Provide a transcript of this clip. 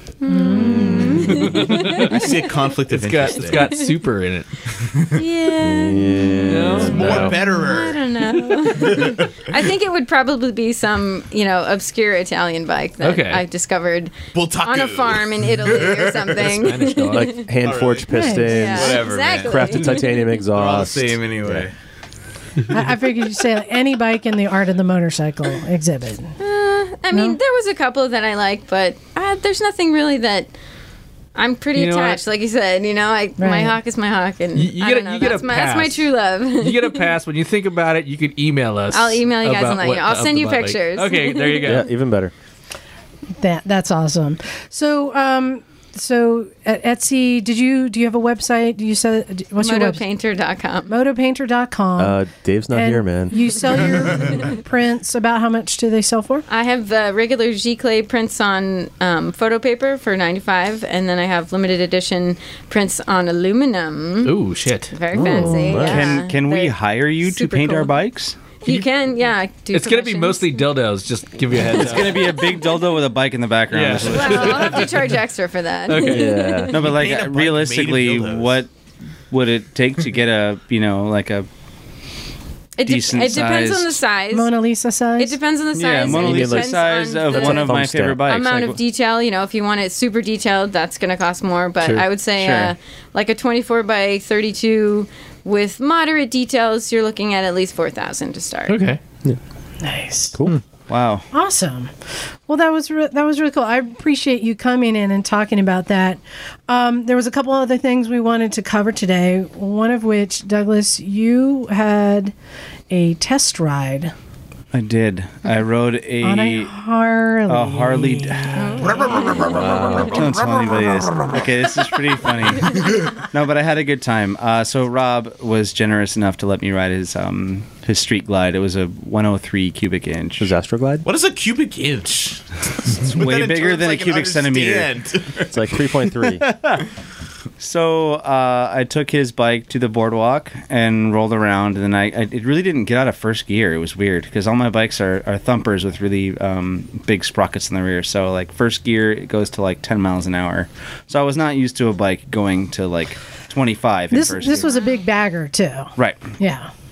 I see a conflict of It's got interest. it's there. got super in it. Yeah, No? more No. I betterer. don't know. I think it would probably be some you know obscure Italian bike that Okay. I discovered Bultaco. on a farm in Italy or something. Spanish dog. like hand forged Nice. pistons, Yeah, Whatever, man. exactly. crafted titanium They're all the exhaust. same anyway. I, I figured you'd say like, any bike in the art of the motorcycle exhibit. I mean, there was a couple that I liked, but uh, there's nothing really that I'm pretty You know what? attached. Like you said, you know, I, my Right. hawk is my hawk, and You- you I get a- don't know, you get a that's, my, that's my pass. true You love. get a pass. When you think about it, you can email us. I'll email you guys about and let you- what I'll the- send you about, like- pictures. okay, there you go. Yeah, even better. That that's awesome. So um so at Etsy, did you do you have a website? You said what's your website? MotoPainter.com. Motopainter.com. Uh, Dave's not And here, man. You sell your prints about how much do they sell for? I have uh, regular G clay prints on um, photo paper for 95, and then I have limited edition prints on aluminum. Ooh, shit. Very fancy. nice. yeah. Can can we They're hire you to super paint our cool. bikes? You can, yeah. Do It's going to be commissions. mostly dildos. Just give you a heads It's up. gonna be a big dildo with a bike in the background. Yeah. or something. Well, I'll have to charge extra for that. Yeah. No, but like Paint a bike made of realistically, dildos. what would it take to get a you know like a It, de- Decent it depends on the size. Mona Lisa size? It depends on the size. yeah and Mona it Lisa depends size on of the one of my Thumbstamp. favorite bikes? Amount Like, of detail, you know, if you want it super detailed, that's going to cost more. But I would say Sure. uh, like a 24 by 32 with moderate details, you're looking at at least 4,000 to start. Okay. nice. Cool. wow. Awesome. Well, that was re- that was really cool. I appreciate you coming in and talking about that. Um, there was a couple other things we wanted to cover today. One of which, Douglas, you had a test ride I did. I rode a on a Harley. a Oh, Harley. Don't tell anybody this. Okay, this is pretty funny. no, but I had a good time. Uh, so Rob was generous enough to let me ride his um his street glide. It was a 103 cubic inch. Is Astroglide? What is a cubic inch? It's way bigger than a cubic centimeter. It's like 3.3. So uh, I took his bike to the boardwalk and rolled around, and then I, I it really didn't get out of first gear. It was weird because all my bikes are, are thumpers with really um, big sprockets in the rear. So like first gear, it goes to like ten miles an hour. So I was not used to a bike going to like twenty five. This in first this gear. was a big bagger too. right. Yeah.